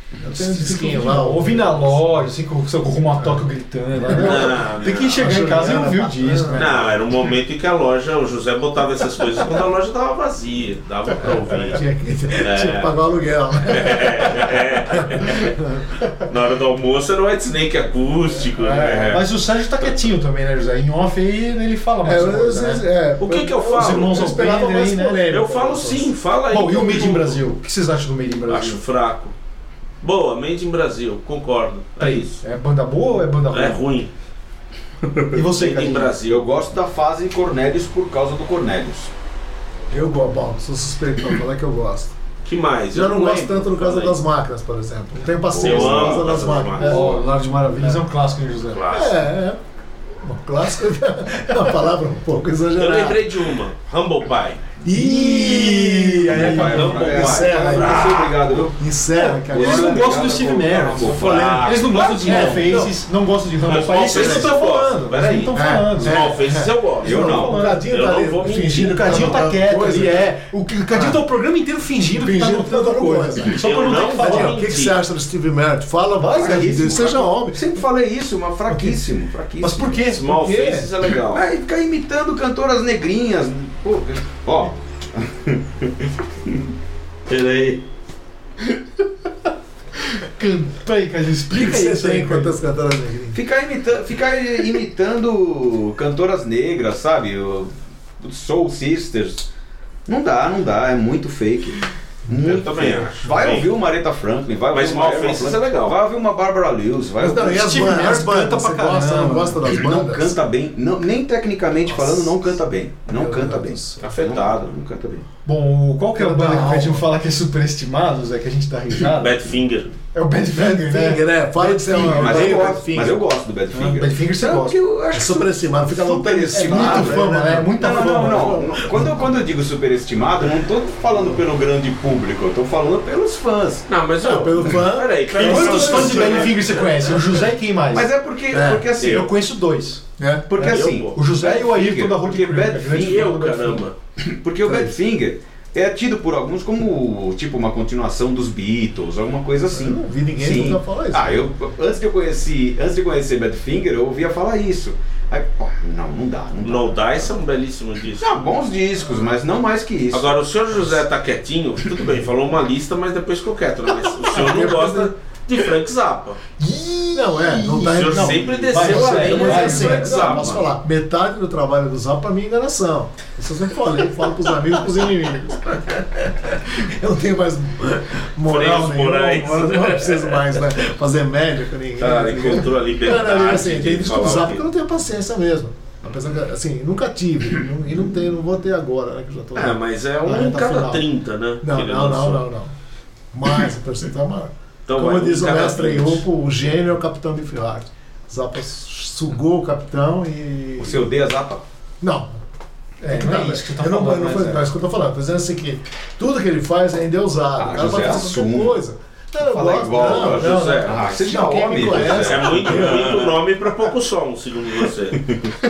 Eu tenho um Vocês têm que disquinho ouvir lá. lá, ouvir na loja, assim, com com o Matoca gritando. né? Não, Tem que não. chegar em casa e ouvir o disco, né? Não, era um momento em que a loja, o José botava essas coisas quando a loja tava vazia, dava pra ouvir. É. Tinha que, tinha que pagar o aluguel. Na hora do almoço era o White Snake acústico. né? É, Mas o Sérgio tá quietinho também, né, José? Em off aí ele fala É, mais. eu- eu- coisa, né? é, O que que eu Os falo? irmãos Eu esperava Alpendre mais aí, né? polêmica. Eu falo sim, fala aí. Bom, e o Made in Eu Brasil? O que vocês acham do Made in Brasil? Acho fraco. Boa, Made in Brasil, concordo. É isso. É banda boa ou é banda ruim? É ruim. E você, Made in cara? Brasil. Eu gosto da fase Cornelius por causa do Cornelius. Eu gosto, bom, sou suspeito pra falar que eu gosto. Que mais? Já não gosto lembro tanto no caso também. das máquinas, por exemplo. Não tenho paciência Eu no amo caso das Casa das máquinas. Máquinas. Ó, Lar de Maravilhas é um clássico, hein, José? É, Clássico. é. Bom, clássico é uma palavra um pouco Eu exagerada. lembrei de uma, Humble Pie. Ih, aí Vai, acabou. vai, vai. É, então, Encerra aí. Muito obrigado, viu? Encerra, que Eles não agora. gostam do Steve Merrill. Pô, eu falei. fraco. Eles não gostam de Small É, Faces, então. não gostam de Rumble Mas Pie. Isso eles Small não Faces estão eu gosto, falando. Eles peraí. não estão É, falando. é. Small Faces eu gosto. Eu um não. O Cadinho Eu tá não ali vou mentir. fingindo. O Cadinho tá falando quieto coisa. ali, é. O que- o Cadinho tá o programa inteiro fingindo que tá Fingindo que tá lutando lutando coisa. coisa. Só um pra Eu não ter não que vou Cadinho, falar. o que, que você acha do Steve Merritt? Fala, vai, Cadinho, Fraquíssimo, seja fraco. homem. Sempre falei isso, uma fraquíssimo, fraquíssimo. Mas por quê? Small Por quê? Faces é legal. Aí fica imitando cantoras negrinhas. Pô, ó, Peraí. Canta aí, Cadinho, O que explica que isso você tem aí. enquanto Cadinho. as cantoras negrinhas? ficar, imita ficar imitando cantoras negras, sabe? O- o Soul Sisters. Não dá, não dá, é muito fake. Muito Eu também fake. acho. Vai Bem. ouvir uma Aretha Franklin, vai ouvir Mas uma Small Aretha Faces Franklin, é legal. Vai ouvir uma Barbara Lewis, vai Mas não, e ouvir... as Steve bandas? Merritt As bandas, canta você pra gosta, caramba. não gosta das Não bandas? canta bem, não, nem tecnicamente falando, não canta bem. Não Meu canta Deus bem. do céu. Afetado, não canta bem. Bom, o- qual que é a Canta banda que o alma. Cadinho fala que é superestimado, Zé, que a gente tá risado? Badfinger. É o Badfinger, né? Finger, é, fala que você é uma Mas eu, David gosto, mas eu gosto do Ah, Badfinger. Badfinger você Não, gosta. porque eu acho que Superestimado, fica Superestimado, lotaríssimo. Muito fama, né? Muita É Não, fama. não, não, não. Quando eu, quando eu digo superestimado, eu não tô falando pelo grande público, eu tô falando pelos fãs. Não, mas Não, eu... pelo fã. Peraí, E peraí. quantos Eu- fãs de Badfinger você conhece? O José e quem mais? Mas é porque, É, porque assim, Eu conheço dois. né? porque eu, assim, pô. É, O José e o Ayrton Badfinger, da Road porque Crew. que é grande E eu, fã do Badfinger. caramba. porque o Badfinger é tido por alguns como tipo uma continuação dos Beatles, alguma coisa É, assim. Eu não vi ninguém Sim. nunca falar isso. Ah, eu antes de eu conheci, antes de conhecer Badfinger, eu ouvia falar isso. Aí, pô, não, não dá, não dá. No Dice é um belíssimo disco. Ah, bons discos, mas não mais que isso. Agora, o senhor José tá quietinho, tudo bem, falou uma lista, mas depois ficou quieto. né? Mas o senhor não gosta de Frank Zappa. Ih, Não, é, não O tá senhor não. sempre Vai, desceu a você, lenha né? mas de assim, Frank não, Zappa. posso falar, metade do trabalho do Zap pra mim é enganação. Isso eu sempre falei, eu falo pros amigos e pros inimigos. Eu não tenho mais moral Freios morais. nenhuma, eu não preciso mais né, fazer média com ninguém. né? Cara, entendeu? Tá, encontrou a liberdade. Cara, assim, tem de disco do falar Zap o que que- eu não tenho paciência mesmo. Apesar que, assim, nunca tive. não- E não tenho, não vou ter agora, né? Que eu já tô. É, mas é um na reta cada Ah, tá final. 30, né? que Não, ele não, não, lançou. não, não. Mas o percentual é maior. Então, Como vai, diz um o cada mestre 20. Iopo, o gênio é o capitão de Ferrari. Zappa sugou o capitão e. o seu odeia Zappa? Não. É, não é isso que tu tá eu não, falando, eu não, mas foi- é. não é isso que eu tô falando. Tô dizendo assim que tudo que ele faz é endeusado. Ah, o cara José, vai fazer qualquer assume. coisa. Não, eu Fala gosto, igual, não, ó, não, José. não. Ah, seja Não, quem me homem, conhece, José. É muito, muito nome pra pouco som, segundo você.